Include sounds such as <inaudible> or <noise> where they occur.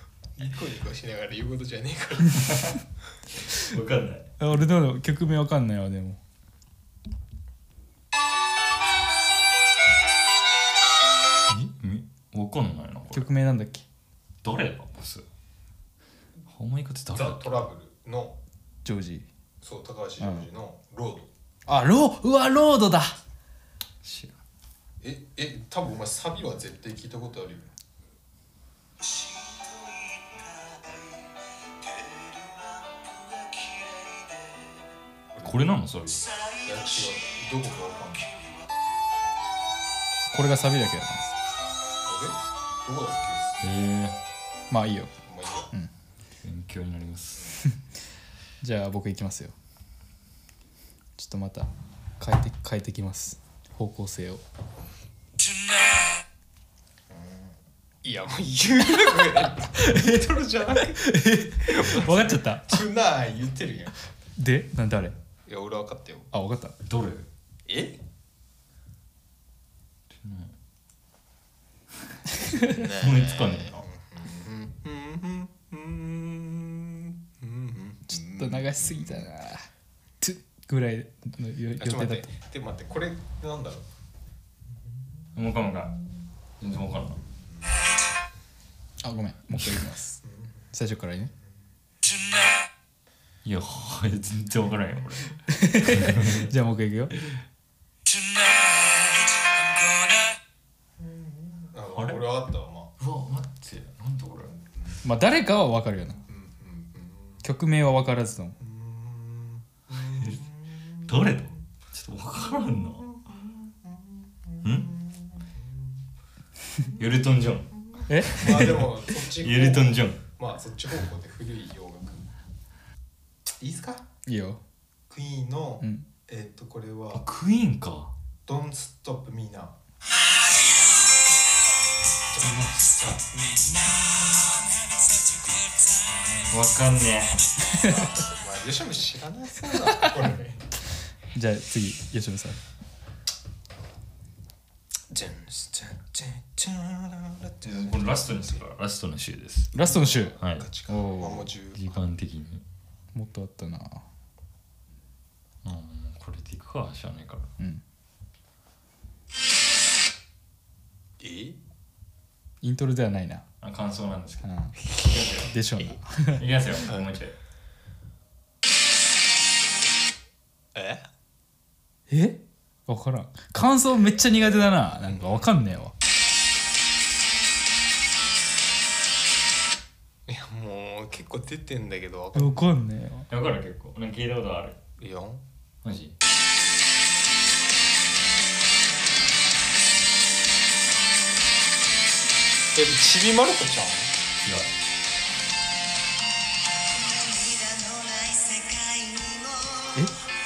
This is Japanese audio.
ニコニコしながら言うことじゃねえかわかんない俺の曲名わかんないわでもえみわかんないなこれ曲名なんだっけ誰だボスハーモニカって <laughs> ら誰ザ・だトラブルのジョージそう高橋ジョージのロードあローうわロードだ知らんええ多分お前サビは絶対聞いたことあるよこれなのそれいや違うどこかわかんないこれがサビだけどなあれどこだっへえまあいいよけまあいいや勉強になりますじゃあ僕行きますよちょっとまた変えて変えてきます方向性 <laughs> をいや、もう言うなこれ。イントロじゃなくて、分かっちゃったチュナー言ってるやん。いでなん誰や、俺分かったよ。あ分かっどれえ思いつかねえなたちょっと流しすぎたなトゥぐらいの予予あちょっと待定だっってたでも待ってこれなんだろうもかもか全然わからんないあごめんもう一回いきます最初からねいや <laughs> はい全然わからんよ俺じゃあもう一回いくよああれ俺はあったわまあうわ待ってなんで俺まあ誰かは分かるよなうんうん曲名は分からずともうん誰だちょっとわからんな。 <laughs> んヨルトン・ジョン。えまあでもそっちヨルトン・ジョン。まあそっち方向で古い洋楽いいっすかいいよクイーンの、うんえっとこれあはクイーンか。 「Don't Stop Me Now」わかんねまあ、よしも知らなそうだなこれじゃあ次吉野さんえ。これラストにするから、ラストの週です。ラストの週はい。あおーもう十時間的に。もっとあったなうん、これでいくか、知らないから。うんえイントロではないな、あ感想なんですけ <laughs> うど。ん、でしょうないきますよ。いきますよ。もう一回。ええ分からん感想めっちゃ苦手だななんか分かんねえわいやもう結構出てんだけどわかん分かんねえわわかる結構。なんか聞いたことある。ないよマジえちびまる子ちゃん違う。